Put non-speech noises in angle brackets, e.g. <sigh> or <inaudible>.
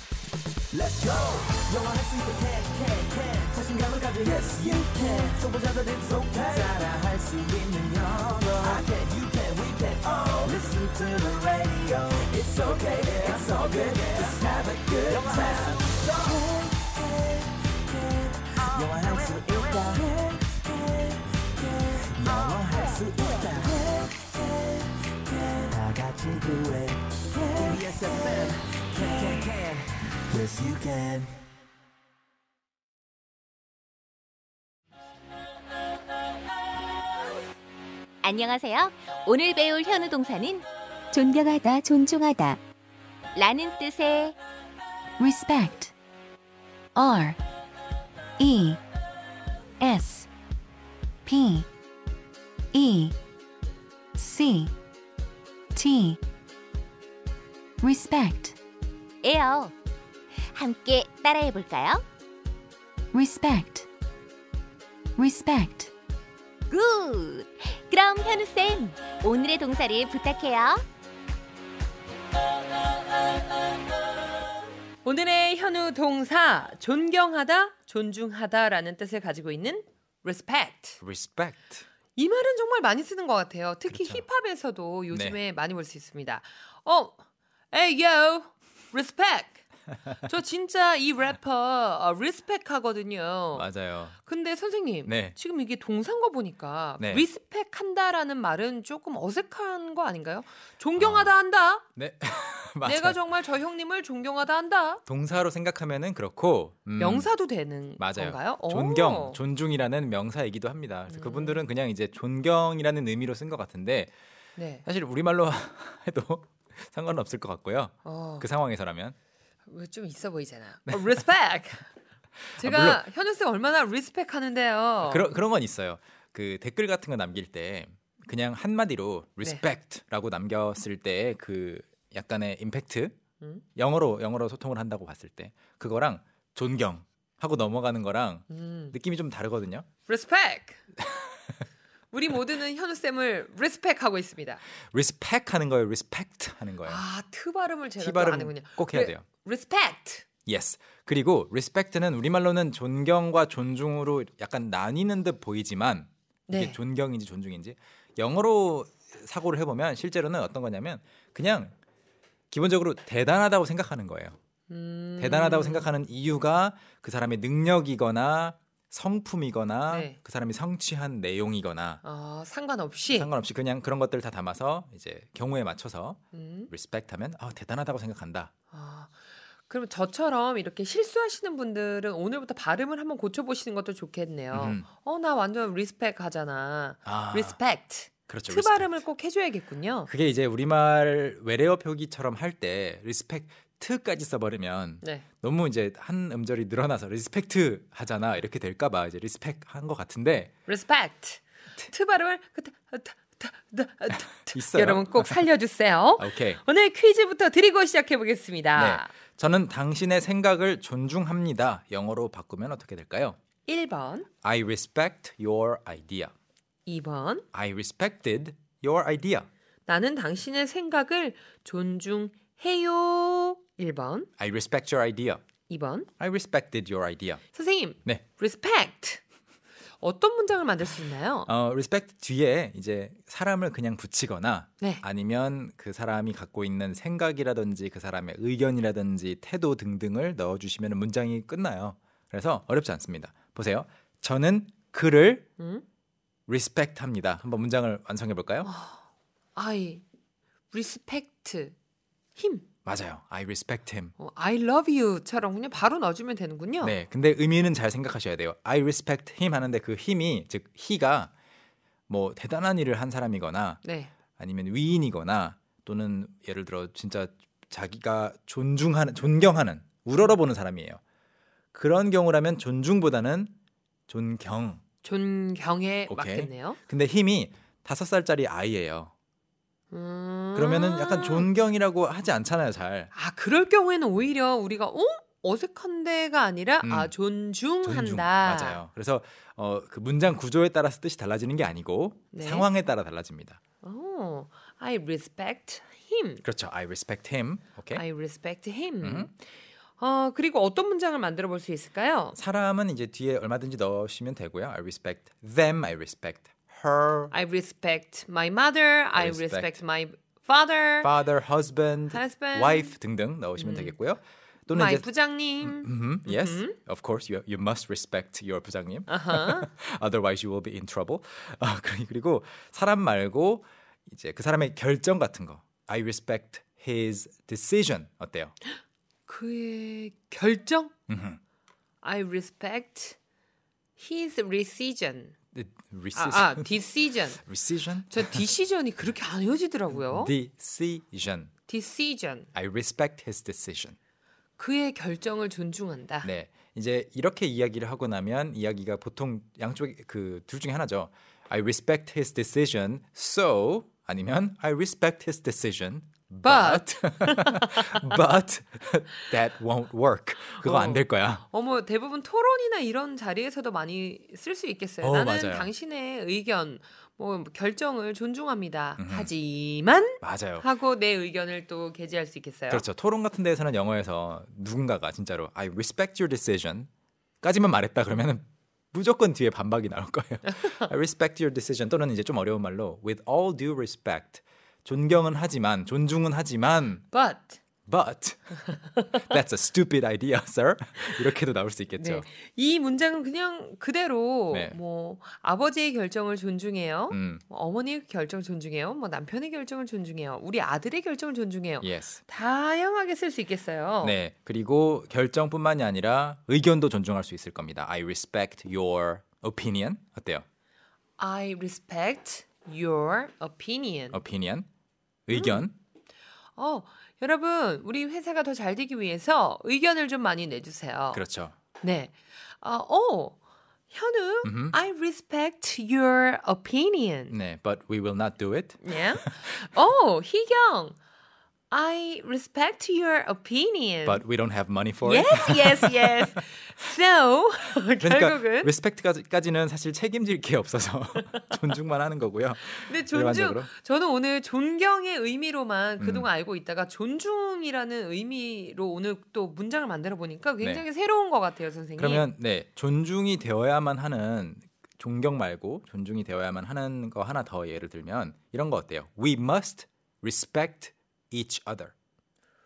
Let's go 영화할 수 있다 can can can 자신감을 가져 yes you can 초보자들 it's okay 따라할 수 있는 영어 I can you can we can all listen to the radio it's okay yeah, it's all good just have a good time 영화할 수 있다 영화할 수 있다 다 같이 do it KBS FM can can can yes you can 안녕하세요. 오늘 배울 현우 동사는 존경하다, 존중하다. 라는 뜻의 respect. R E S P E C T respect. 에요. 함께 따라해 볼까요? respect. respect. 굿! 그럼 현우쌤, 오늘의 동사를 부탁해요. 오늘의 현우 동사 존경하다, 존중하다라는 뜻을 가지고 있는 respect. respect. 이 말은 정말 많이 쓰는 것 같아요. 특히 그렇죠. 힙합에서도 요즘에 많이 볼 수 있습니다. 어, hey yo, respect. 저 진짜 이 래퍼 어, respect 하거든요. 맞아요. 근데 선생님, 네. 지금 이게 동사인 거 보니까 네. respect 한다라는 말은 조금 어색한 거 아닌가요? 존경하다 한다. 네. <laughs> 맞아요. 내가 정말 저 형님을 존경하다 한다. 동사로 생각하면은 그렇고 음, 명사도 되는 맞아요. 건가요? 오. 존경, 존중이라는 명사이기도 합니다. 그래서 음. 그분들은 그냥 이제 존경이라는 의미로 쓴 것 같은데 네. 사실 우리말로 <laughs> 해도 상관은 없을 것 같고요. 어, 그 상황에서라면 왜좀 있어 보이잖아. 어, <laughs> 리스펙. 제가 현우 쌤 얼마나 리스펙 하는데요. 아, 그런 그런 건 있어요. 그 댓글 같은 거 남길 때 그냥 한 마디로 네. respect라고 남겼을 때 그 약간의 임팩트 음. 영어로 영어로 소통을 한다고 봤을 때 그거랑 존경 하고 넘어가는 거랑 음. 느낌이 좀 다르거든요. 리스펙. 우리 모두는 현우 쌤을 리스펙 하고 있습니다. 네. respect 하는 거예요, respect 하는 거예요. 아, 트 발음을 제가 티 또 발음 아는군요. 꼭 해야 돼요. 리스펙. yes. 그리고 respect는 우리말로는 존경과 존중으로 약간 나뉘는 듯 보이지만 이게 네. 존경인지 존중인지 영어로 사고를 해보면 실제로는 어떤 거냐면 그냥 기본적으로 대단하다고 생각하는 거예요. 음. 대단하다고 생각하는 이유가 그 사람의 능력이거나 성품이거나 네. 그 사람이 성취한 내용이거나 아, 상관없이. 상관없이 그냥 그런 것들을 다 담아서 이제 경우에 맞춰서 음. respect하면 아, 대단하다고 생각한다. 아, 그럼 저처럼 이렇게 실수하시는 분들은 오늘부터 발음을 한번 고쳐보시는 것도 좋겠네요. 음. 어, 나 완전 리스펙 하잖아. 아, 리스펙트. 그렇죠. 트 respect. 발음을 꼭 해줘야겠군요. 그게 이제 우리말 외래어 표기처럼 할 때 respect까지 써버리면 네. 너무 이제 한 음절이 늘어나서 리스펙트 하잖아 이렇게 될까봐 이제 리스펙 한 것 같은데 <laughs> 리스펙트. 트 발음을 그때 아, 다, 다, 다, 아, <laughs> 다, 다. 있어요. 여러분 <laughs> 꼭 살려주세요. 아, 오케이. 오늘 퀴즈부터 드리고 시작해 보겠습니다. 네. 저는 당신의 생각을 존중합니다. 영어로 바꾸면 어떻게 될까요? 1번, I respect your idea. 2번. I respected your idea. 나는 당신의 생각을 존중해요. 1번, I respect your idea. 2번. I respected your idea. 선생님, 네. respect. 어떤 문장을 만들 수 있나요? 어, respect 뒤에 이제 사람을 그냥 붙이거나 네. 아니면 그 사람이 갖고 있는 생각이라든지 그 사람의 의견이라든지 태도 등등을 넣어 주시면 문장이 끝나요. 그래서 어렵지 않습니다. 보세요. 저는 그를 음? respect합니다. 한번 문장을 완성해 볼까요? 아. 아. I respect him. 맞아요. I respect him. 어, I love you처럼 그냥 바로 넣어주면 되는군요. 네. 근데 의미는 잘 생각하셔야 돼요. I respect him 하는데 그 힘이 즉 he가 뭐 대단한 일을 한 사람이거나 네. 아니면 위인이거나 또는 예를 들어 진짜 자기가 존중하는 존경하는 우러러보는 사람이에요. 그런 경우라면 존중보다는 존경. 존경에 오케이. 맞겠네요. 근데 힘이 다섯 살짜리 아이예요. 음. 그러면은 약간 존경이라고 하지 않잖아요, 잘. 아 그럴 경우에는 오히려 우리가 어 어색한데가 아니라 음. 아 존중한다. 존중 맞아요. 그래서 어, 그 문장 구조에 따라서 뜻이 달라지는 게 아니고 네. 상황에 따라 달라집니다. 오, 어, I respect him. 그렇죠. I respect him. 오케이. I respect him. 음. 어 그리고 어떤 문장을 만들어 볼 수 있을까요? 사람은 이제 뒤에 얼마든지 넣으시면 되고요. I respect them. I respect her. I respect my mother. I, I respect respect my father. father, husband, husband. 음. wife 등등 넣으시면 되겠고요. 또는 my 이제 부장님. 음, yes, of course, you, you must respect your 부장님. Uh-huh. <laughs> Otherwise, you will be in trouble. 아, 그리- 그리고 사람 말고 이제 그 사람의 결정 같은 거. I respect his decision. 어때요? 그의 결정. I respect his decision. The 아, Decision. 아 decision. decision. 저 decision이 그렇게 안 이어지더라고요. 네. Decision. decision. I respect his decision. 그의 결정을 존중한다. 네. 이제 이렇게 이야기를 하고 나면 이야기가 보통 양쪽 그 둘 중에 하나죠. I respect his decision, so 아니면 I respect his decision, but <laughs> but that won't work. 그거 안 될 거야. 어머 대부분 토론이나 이런 자리에서도 많이 쓸 수 있겠어요. 어, 나는 맞아요. 당신의 의견, 뭐 결정을 존중합니다. 하지만 맞아요. 하고 내 의견을 또 게재할 수 있겠어요. 그렇죠. 토론 같은 데에서는 영어에서 누군가가 진짜로 I respect your decision까지만 말했다 그러면은 무조건 뒤에 반박이 나올 거예요. I respect your decision 또는 이제 좀 어려운 말로 with all due respect 존경은 하지만 존중은 하지만 But but that's a stupid idea, sir. 이렇게도 나올 수 네. 있겠죠. 이 문장은 그냥 그대로 그렇죠. 네. 뭐 아버지의 결정을 존중해요. 음, 뭐 어머니의 결정 존중해요. 뭐 남편의 결정을 존중해요. 우리 아들의 결정을 존중해요. yes. 다양하게 쓸 수 네. 있겠어요. 네. 그리고 결정뿐만이 아니라 의견도 존중할 수 있을 겁니다. I respect your opinion. 어때요? I respect your opinion. opinion. 의견. 음. 어, 여러분, 우리 회사가 더 잘 되기 위해서 의견을 좀 많이 내주세요. 그렇죠. 네. 어, 오, 현우, 음흠. I respect your opinion. 네, but we will not do it. 네. 오, 희경, I respect your opinion. But we don't have money for it. yes, yes, yes. So, <laughs> 그러니까 결국은 리스펙트까지는 사실 책임질 게 <laughs> 없어서 존중만 하는 거고요. 근데 존중 일반적으로. 음. 저는 오늘 존경의 의미로만 그동안 알고 있다가 존중이라는 의미로 오늘 또 문장을 만들어 보니까 굉장히 새로운 것 같아요, 선생님. 네. 그러면 네 존중이 되어야만 하는 존경 말고 존중이 되어야만 하는 거 하나 더 예를 들면 이런 거 어때요? We must respect each other.